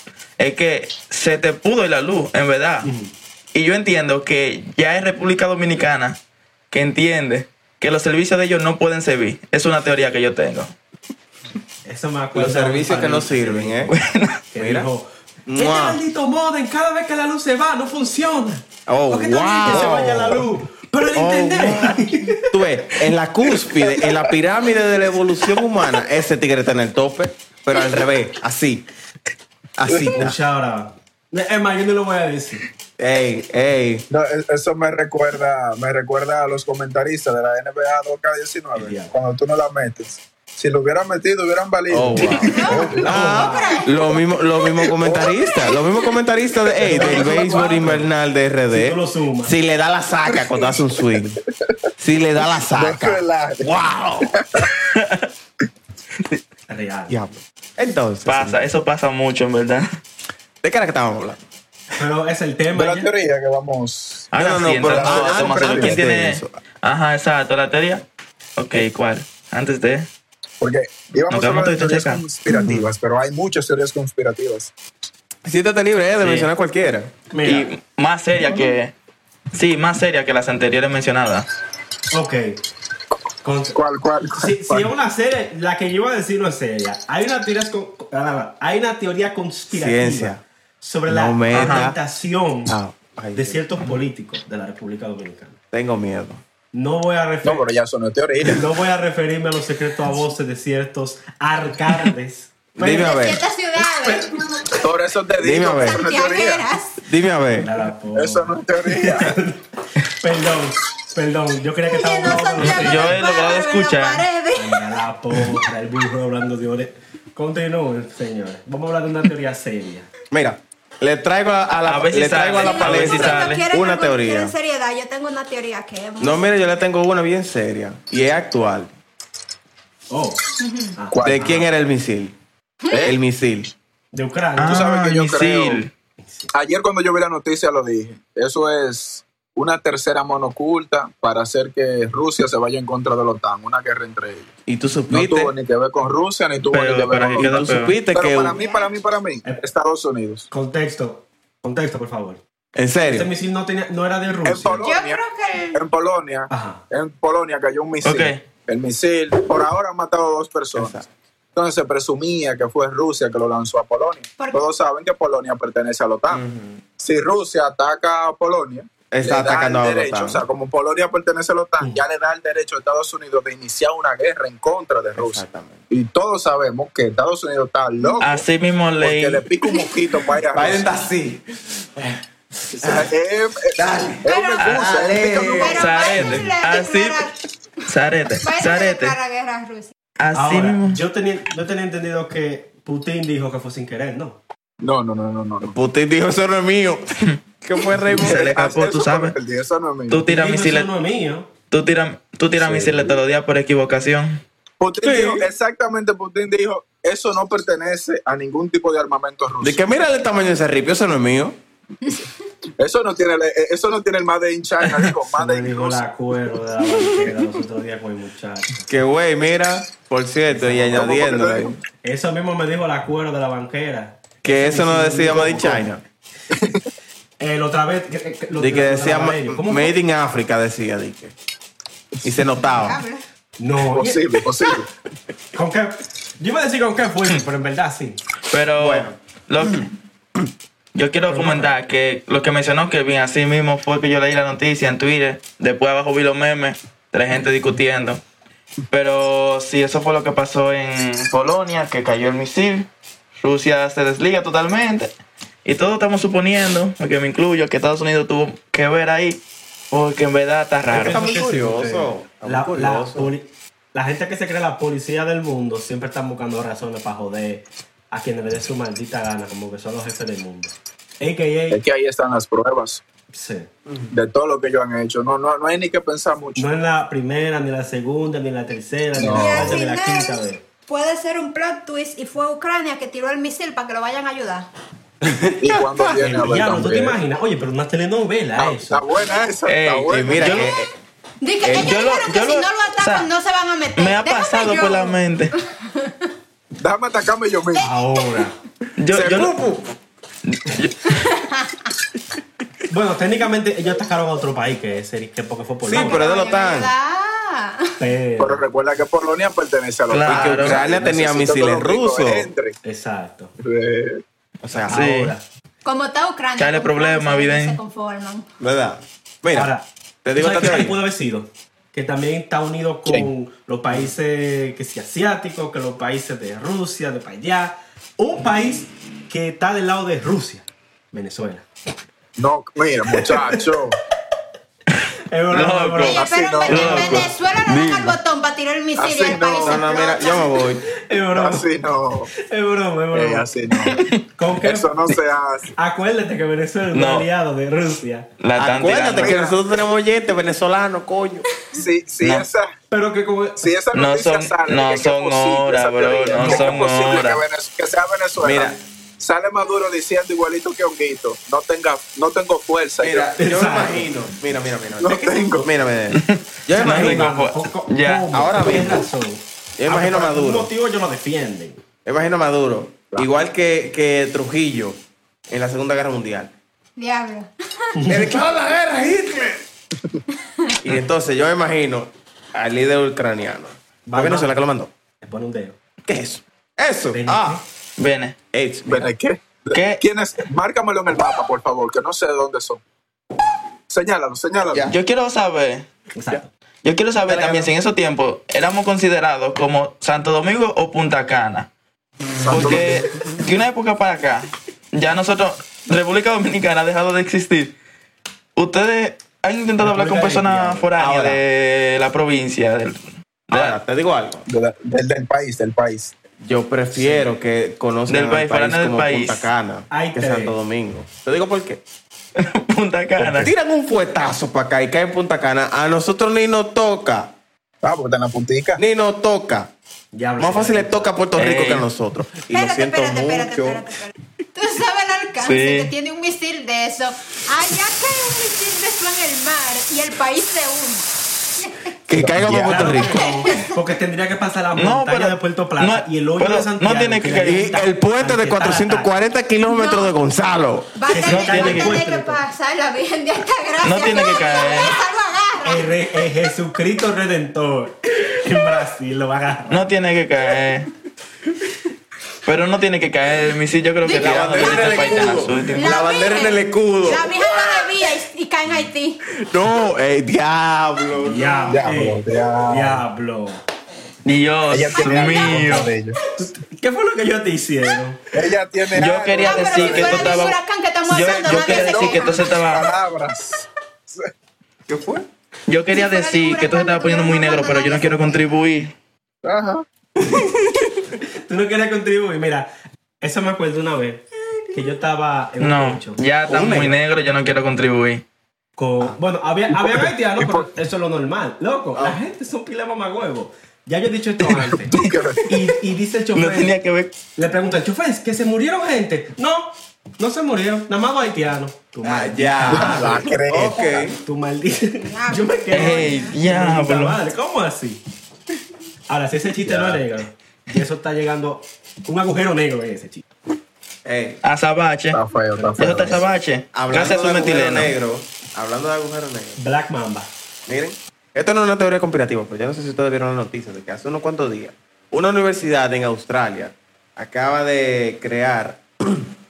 es que se te pudo ir la luz, en verdad. Y yo entiendo que ya es República Dominicana que entiende que los servicios de ellos no pueden servir. Es una teoría que yo tengo. Eso me acuerdo. Los servicios que no sirven, ¿eh? Que Mira. dijo, este Mua. maldito modem, cada vez que la luz se va, no funciona. Oh, ¿Por qué está bien que wow. se vaya la luz? Pero el Oh, internet. Tú ves, en la cúspide, en la pirámide de la evolución humana, ese tigre está en el tope, pero al revés, así. Así Un está. shout out. Es más, yo no lo voy a decir. Ey, ey. No, es- eso me recuerda, me recuerda a los comentaristas de la NBA 2K19. Ya. Cuando tú no la metes. Si lo hubieran metido, hubieran valido. Oh, wow. Ah, lo mismo, lo mismo comentarista, lo mismo comentarista de, ey, del béisbol invernal de RD. Si tú lo sumas. Si le da la saca cuando hace un swing. Si le da la saca. relajes. Wow. Real. Diablo. Entonces, Pasa, eso pasa mucho, en verdad. ¿de qué era que estábamos hablando? Pero es el De tema. la ya. teoría que vamos. Ahora No, no, sí, no, pero entonces, a- vamos a antes hacer- de ¿quién tiene? eso. Ajá, exacto, la teoría. Ok, ¿cuál? Antes de... Porque íbamos Nos a hablar de quedamos todos teorías checa. conspirativas, pero hay muchas teorías conspirativas. Siéntate libre eh, de Sí. mencionar cualquiera. Mira, Y más seria que. Sí, más seria que las anteriores mencionadas. ok. Con- ¿Cuál, cuál? Si, si cuál? es una serie, la que yo iba a decir no es seria. Hay una teoría, con- hay una teoría conspirativa Ciencia. sobre No la meta. implantación Ah, ay, de Dios. ciertos políticos de la República Dominicana. Tengo miedo. No voy a No, referir. pero ya son teorías. No voy a referirme a los secretos a voces de ciertos alcaldes. Pero- Dime a De ver, ciertas ciudades. Por eso te Dime a digo, ver. eso no es teoría. Santiagueras. dime a ver. Nada, po. Eso no es teoría. Perdón, perdón. Yo creía que estaba Oye, no hablando de- Santiago Yo he del logrado Páramo, en la escuchar. pared. Venga, la porra, el burro hablando de ore- Continúen, señores. Vamos a hablar de una teoría seria. Mira, le traigo a, a la, A ver si le traigo a sale, la a ver si palestra sale. una teoría. En seriedad, yo tengo una teoría que es. No, mire, yo le tengo una bien seria y es actual. Oh. Ah, ¿Cuál? ¿De quién era el misil? ¿Eh? El misil. de Ah. Ucrania. Tú sabes que yo misil. Ayer cuando yo vi la noticia lo dije. Eso es una tercera mano oculta para hacer que Rusia se vaya en contra de la OTAN, una guerra entre ellos. Y tú No supiste, tuvo ni que ver con Rusia, ni tuvo Pero ni que ver para que con... quede tú peor. supiste Pero que para mí, para mí, para mí, Estados Unidos. Contexto. Contexto, por favor. en Ese serio. misil no, tenía, no era de En Rusia. Yo Polonia, creo que. el- en Polonia, Ajá. en Polonia cayó un misil. Ok. El misil, por ahora han matado a dos personas. Exacto. Entonces se presumía que fue Rusia que lo lanzó a Polonia. ¿Por qué? Todos saben que Polonia pertenece a la OTAN. Si Rusia ataca a Polonia, Está le da atacando a la el derecho, OTAN. o sea, como Polonia pertenece a la OTAN, ya le da el derecho a Estados Unidos de iniciar una guerra en contra de Rusia. Exactamente. Y todos sabemos que Estados Unidos está loco Así mismo porque leí. le pica un mosquito para ir a Biden está Rusia. así. Eh, eh, Dale. Es una excusa, Dale. explícame un- Pero Zarete. Biden le Así. declara- Zarete. Biden le Zarete. declara guerra a Rusia. Así Ahora, mismo. yo tenía, yo tenía entendido que Putin dijo que fue sin querer, ¿no? No, no, no, no, no. no. Putin dijo, eso no es mío. ¿Qué fue Raymond? Se le escapó, Eso tú fue sabes. lo que él dijo, eso no es mío. Tú tiras Dijo, misiles, Eso no es mío. tú tiras, tú tiras Sí. misiles todos los días por equivocación. Putin Sí. dijo, exactamente, Putin dijo, eso no pertenece a ningún tipo de armamento ruso. De que mira el tamaño de ese ripio, eso no es mío. Eso no tiene, el- eh, eso no tiene el Made in China, dijo, Se Made me in dijo Rusia. la cuero de la banquera los otros días con el muchacho. Que güey, mira, por cierto, y ¿Cómo, cómo que añadiendo te digo? Eso mismo me dijo la cuero de la banquera. que eso no decía Made in China. El Eh, otra vez. que- que- lo- De que lo- decía lo- ma- lo- ¿Cómo fue? Made in Africa, decía, de que. Y se notaba. Habla. No, oye, Posible, posible. ¿con qué? Yo iba a decir con qué fue, pero en verdad sí. Pero lo que- yo quiero comentar que lo que mencionó Kevin así mismo fue que yo leí la noticia en Twitter, después abajo vi los memes de la gente discutiendo. Pero sí, eso fue lo que pasó en Polonia, que cayó el misil, Rusia se desliga totalmente y todos estamos suponiendo, porque me incluyo, que Estados Unidos tuvo que ver ahí, porque en verdad está Está raro. muy Eso sí, curioso. usted. está muy La, la, curioso. poli- la gente que se cree la policía del mundo siempre están buscando razones para joder a quienes le dé su maldita gana, como que son los jefes del mundo. AKA, Eh. Es que ahí están las pruebas sí. de todo lo que ellos han hecho. No, no, no hay ni que pensar mucho. No es la primera, ni la segunda, ni la tercera, ni la No. Y al cuarta, ni la quinta vez. final puede ser un plot twist y fue Ucrania que tiró el misil para que lo vayan a ayudar. Y cuando viene a ver Diablo, Eh, ¿tú te también. imaginas? Oye, pero una telenovela Ah, eso. está buena esa, está Ey, buena. Y mira, Yo que- Dice que Eh, ellos yo lo- dijeron que yo si lo- no lo atacan o sea, no se van a meter. Me ha Déjame pasado yo. por la mente. Déjame atacarme yo mismo. Ahora. Yo, Se yo- pupu. Bueno, técnicamente ellos atacaron a otro país que es Eritrea, porque fue por Sí, pero es de la OTAN. Ah, Pero recuerda que Polonia pertenece a la Claro. OTAN. que Ucrania tenía Necesito que misiles los ricos rusos. entren. Exacto. Eh, O sea, Sí. Ahora. Como está Ucrania. Chale, como problema, Francia, Biden. no Se conforman. ¿verdad? Mira, Ahora, te digo esta ¿tú sabes qué país teoría. pudo haber sido? Que también está unido con ¿Quién? los países que sí, asiáticos, que los países de Rusia, de para allá. Un país que está del lado de Rusia, Venezuela. No, mira, muchacho. Es broma, Loco. es broma. Ellos así esperan no. que en Loco. Venezuela no dan al botón para tirar el misil Así y no. el país No, No, no, mira, yo me voy. Es broma, así no. es broma, es broma. Ah, Eh, así no. ¿Con qué? Eso no se hace. Acuérdate que Venezuela es un No. aliado de Rusia. la están Acuérdate tirando. que nosotros tenemos oyentes venezolanos, coño. Si, si No. esa, Pero que como... si esa No noticia son- sale, no que es son posible horas, esa bro, teoría, no que es son posible que horas. Venez- Que, sea Venezuela. Mira. Sale Maduro diciendo igualito que Honguito. No, tenga, no tengo fuerza. Mira, yo me Exacto. imagino. Mira, mira, mira. No tengo. Mira, mira. Yo me No imagino. tengo. Ya, pues, ahora Tienes mismo. razón. Yo imagino Ah, por algún Maduro. motivo ellos lo defienden. Me imagino a Maduro, igual que, que Trujillo en la Segunda Guerra Mundial. Diablo. ¡El que la guerra, Hitler! y entonces yo me imagino al líder ucraniano. ¿A Vamos. Venezuela que lo mandó? Le pone un dedo. ¿Qué es eso? Eso. Ven Ah, Viene. AIDS. mira. Ven, ¿qué? ¿Qué? ¿Quién es? Márcamelo en el mapa, por favor, que no sé de dónde son. Señálalo, señálalo. Ya. Yo quiero saber, Exacto. yo quiero saber Dale, también Gabriel. si en esos tiempos éramos considerados como Santo Domingo o Punta Cana. Santo Porque de una época para acá, ya nosotros, República Dominicana ha dejado de existir. Ustedes han intentado hablar con República personas Dominicana. foráneas Ahora. de la provincia. del- de la- Ahora, te digo algo. De la- del, del país, del país. Yo prefiero que conozcan Del al país país, fuera del como país. Punta Cana Ahí que te Santo ves. Domingo. Te digo por qué. Punta Cana. Tiran un fuetazo para acá y cae en Punta Cana. A nosotros ni nos toca. Ah, porque está en la puntica. Ni nos toca. Diablo. Más fácil le toca a Puerto Rico Ey. que a nosotros. Y lo Espérate, siento espérate, espérate, mucho. espérate, espérate. Tú sabes el alcance Sí. que tiene un misil de eso. Allá cae un misil de eso en el mar y el país se hunde. Que caiga para Puerto Claro que Rico. no, Porque tendría que pasar la No, montaña pero- de Puerto Plata no, y el hoyo pero de no Santiago. tiene que la caer. Y gente el puente de está- 440 kilómetros de Gonzalo. Va a Que no tener, va a tiene que- tener que pasar la Virgen de Altagracia. No tiene que caer. Esa lo El, agarra. re- el Jesucristo Redentor en Brasil lo va a agarrar. No tiene que caer. Pero no tiene que caer el misil, yo creo que Diga, está dando la bandera de este del país en las escudo. últimas. La bandera Virgen- en el escudo. La Virgen la debía y, y cae en Haití. No, eh, diablo. Diablo. Diablo, eh, diablo. diablo. Dios Ella tiene mío. algo contra ellos. ¿Qué fue lo que yo te hicieron? Ella tiene Yo algo quería Ah, pero decir si que fuera esto de un estaba. huracán que estamos Yo, hablando, yo nadie quería se decir que esto se estaba. palabras. ¿Qué fue? Yo quería fuera de un decir que esto se huracán, estaba poniendo muy no negro, manda pero yo no nadie. quiero contribuir. Ajá. Tú no querías contribuir. Mira, eso me acuerdo una vez que yo estaba en un No, rancho ya está Un muy negro. negro, yo no quiero contribuir. con- Bueno, había, había haitianos, Ah. y por- Ah. pero eso es lo normal. Loco, la gente son pila mamagüevo. Ya yo he dicho esto antes. y, y dice el chofer. No tenía que ver. Le pregunta al chofer, ¿es que se murieron gente? No, no se murieron, nada más los haitianos. Tu Ah, maldita. ya. La creo. ok. Tu maldita. Yo me quedé. Ey, diablo. Puta madre, ¿Cómo así? Ahora, si ese chiste no es negro, y eso está llegando un agujero negro en ese chiste. Ey, Azabache. Está feo, está Eso está feo. azabache. Gracias a hablando su de agujero metileno. negro. Hablando de agujero negro. Black Mamba. Miren, esto no es una teoría conspirativa, pero yo no sé si ustedes vieron la noticia de que hace unos cuantos días una universidad en Australia acaba de crear